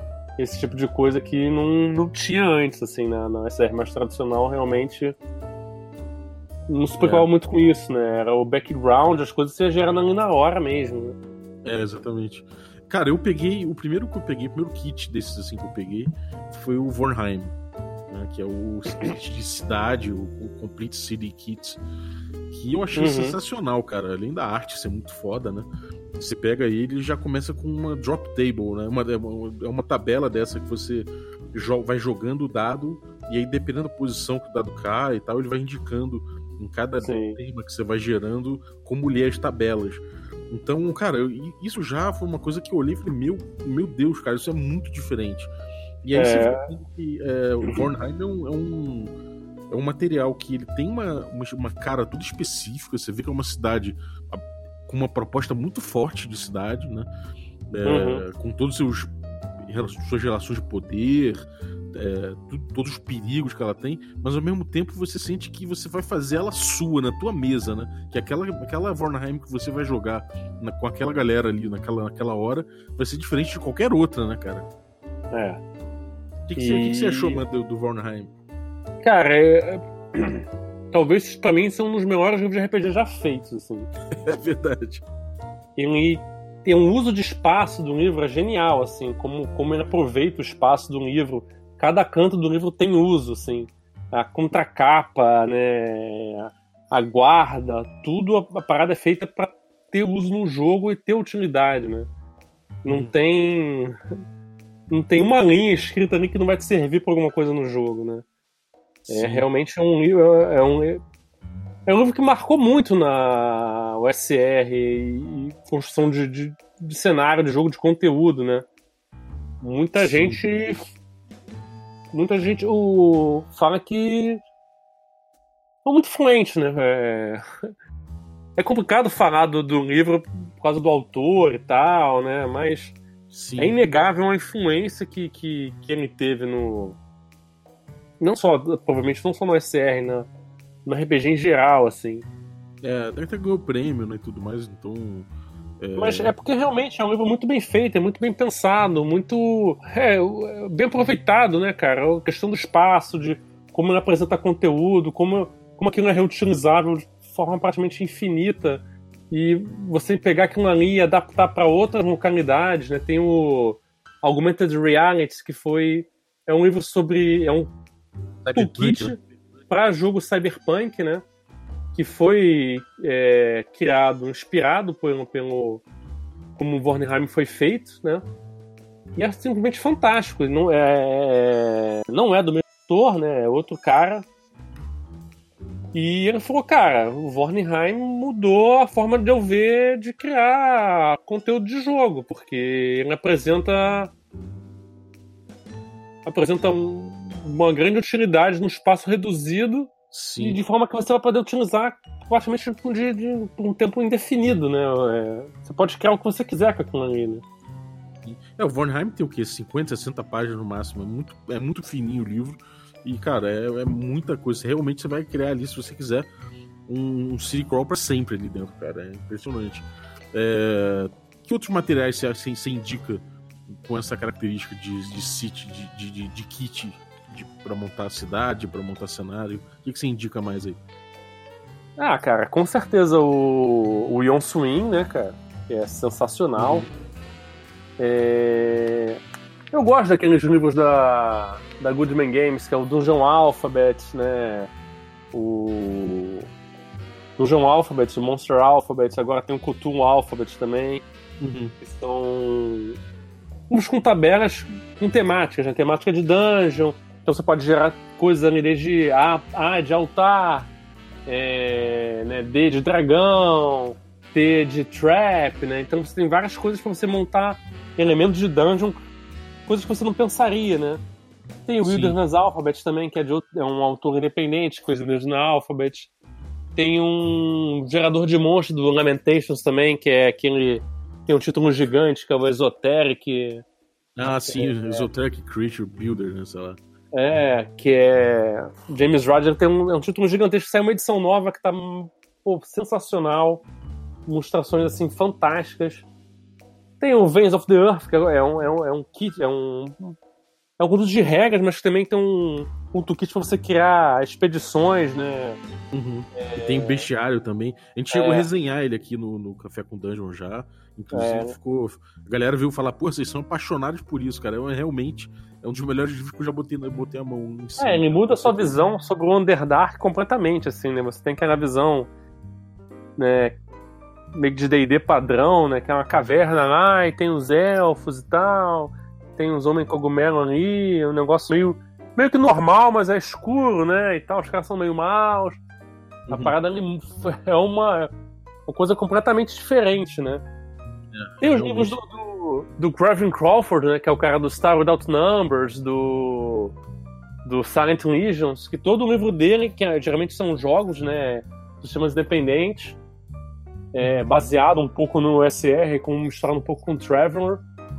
Esse tipo de coisa que não, não tinha antes, assim, na, na USR mais tradicional, realmente. Não se preocupava é. muito com isso, né? Era o background, as coisas se gerando ali na hora mesmo, né? É, exatamente. Cara, eu peguei. O primeiro que eu peguei, o primeiro kit desses assim que eu peguei foi o Vornheim. Né, que é o kit de cidade, o, o, Complete City Kit. Que eu achei uhum. sensacional, cara. Além da arte ser muito foda, né? Você pega ele e já começa com uma drop table, né? É uma, é uma tabela dessa que você jo vai jogando o dado, e aí, dependendo da posição que o dado cai e tal, ele vai indicando em cada Sim. tema que você vai gerando como ler as tabelas. Então, cara, eu, isso já foi uma coisa que eu olhei e falei, meu, meu Deus, cara, isso é muito diferente. E aí é... você vê que é, o Vornheim é um, é um, é um material que ele tem uma, uma, uma, cara toda específica, você vê que é uma cidade com uma proposta muito forte de cidade, né? É, uhum. Com todos os seus suas relações de poder, é, todos os perigos que ela tem, mas ao mesmo tempo você sente que você vai fazer ela sua, na tua mesa, né? Que aquela, aquela Vornheim que você vai jogar na, com aquela galera ali naquela, naquela hora vai ser diferente de qualquer outra, né, cara? É. O que, que, e... você, que, que você achou mano, do, do Vornheim? Cara, é... talvez pra mim são um dos melhores livros de RPG já feitos, assim. É verdade. Ele tem um uso de espaço do livro é genial, assim, como, como ele aproveita o espaço do livro cada canto do livro tem uso, assim. A contracapa, né? A guarda, tudo a, parada é feita para ter uso no jogo e ter utilidade, né? Não hum. tem. Não tem uma linha escrita ali que não vai te servir para alguma coisa no jogo, né? É realmente é um livro. É um, é um livro que marcou muito na OSR e, e construção de, de, de, cenário, de jogo, de conteúdo, né? Muita Sim. gente muita gente o, fala que é muito fluente, né? É, é complicado falar do, do, livro por causa do autor e tal, né? Mas Sim. é inegável a influência que, que, que ele teve no. Não só, provavelmente, não só no SR, na, no RPG em geral, assim. É, deve ter ganhou prêmio né, e tudo mais, então. Mas é porque realmente é um livro muito bem feito, é muito bem pensado, muito é, bem aproveitado, né, cara? A questão do espaço, de como ele apresenta conteúdo, como, como aquilo é reutilizável de forma praticamente infinita. E você pegar aquilo ali e adaptar para outras localidades, né? Tem o Augmented Reality, que foi. É um livro sobre. É um toolkit para jogo cyberpunk, né? Que foi é, criado, inspirado pelo, pelo como o Vornheim foi feito, né? E é simplesmente fantástico. Não é, não é do mesmo autor, né? É outro cara. E ele falou, cara, o Vornheim mudou a forma de eu ver de criar conteúdo de jogo, porque ele apresenta apresenta um, uma grande utilidade num espaço reduzido Sim. e de forma que você vai poder utilizar praticamente de, de, por um tempo indefinido, né? É, você pode criar o que você quiser com aquilo ali, né? É, o Vornheim tem o quê? 50, 60 páginas no máximo. É muito, é muito fininho o livro. E, cara, é, é muita coisa. Realmente você vai criar ali, se você quiser, um, um city crawl pra sempre ali dentro, cara. É impressionante. É, que outros materiais você, você, indica com essa característica de, de city, de, de, de kit pra montar a cidade, pra montar cenário? O que, que você indica mais aí? Ah, cara, com certeza o, o Yon Swing, né, cara? Que é sensacional. É... Eu gosto daqueles livros da, da Goodman Games, que é o Dungeon Alphabet, né? O Dungeon Alphabet, o Monster Alphabet, agora tem o Cthulhu Alphabet também. Uhum. Que são uns com tabelas com temáticas, né? Temática de dungeon. Então você pode gerar coisas ali desde A, A de altar, é, né, D de dragão, T de trap, né? Então você tem várias coisas para você montar elementos de dungeon, coisas que você não pensaria, né? Tem o. Wilderness Alphabet também, que é, de outro- é um autor independente, coisa do na Alphabet. Tem um gerador de monstros do Lamentations também, que é aquele. Tem um título gigante, que é o Esoteric. Ah, sim, Esoteric Creature Builder, né? Sei lá. É, que é. James Roger tem um, é um título gigantesco, saiu uma edição nova que tá pô, sensacional. Ilustrações assim fantásticas. Tem o Veins of the Earth, que é um, é um, é um kit, é um. É um conjunto de regras, mas que também tem um, um toolkit pra você criar expedições, né? Uhum. E tem o Bestiário também. A gente chegou É. a resenhar ele aqui no, no Café com Dungeon já. Inclusive, É. ficou. A galera veio falar, pô, vocês são apaixonados por isso, cara. É, realmente é um dos melhores livros que eu já botei, eu botei a mão em cima. É, ele muda a sua visão sobre o Underdark completamente, assim, né? Você tem aquela visão, né, meio de D&D padrão, né? Que é uma caverna lá e tem os elfos e tal, tem os homens cogumelo ali, um negócio meio, meio que normal, mas é escuro, né? E tal, os caras são meio maus. A Uhum. parada ali é uma, uma coisa completamente diferente, né? Tem os livros do, do, do Craven Crawford, né, que é o cara do Star Without Numbers, do, do Silent Legions, que todo o livro dele, que é- geralmente são jogos, né, sistemas independentes, é, baseado um pouco no SR, com misturado um pouco com o Traveler,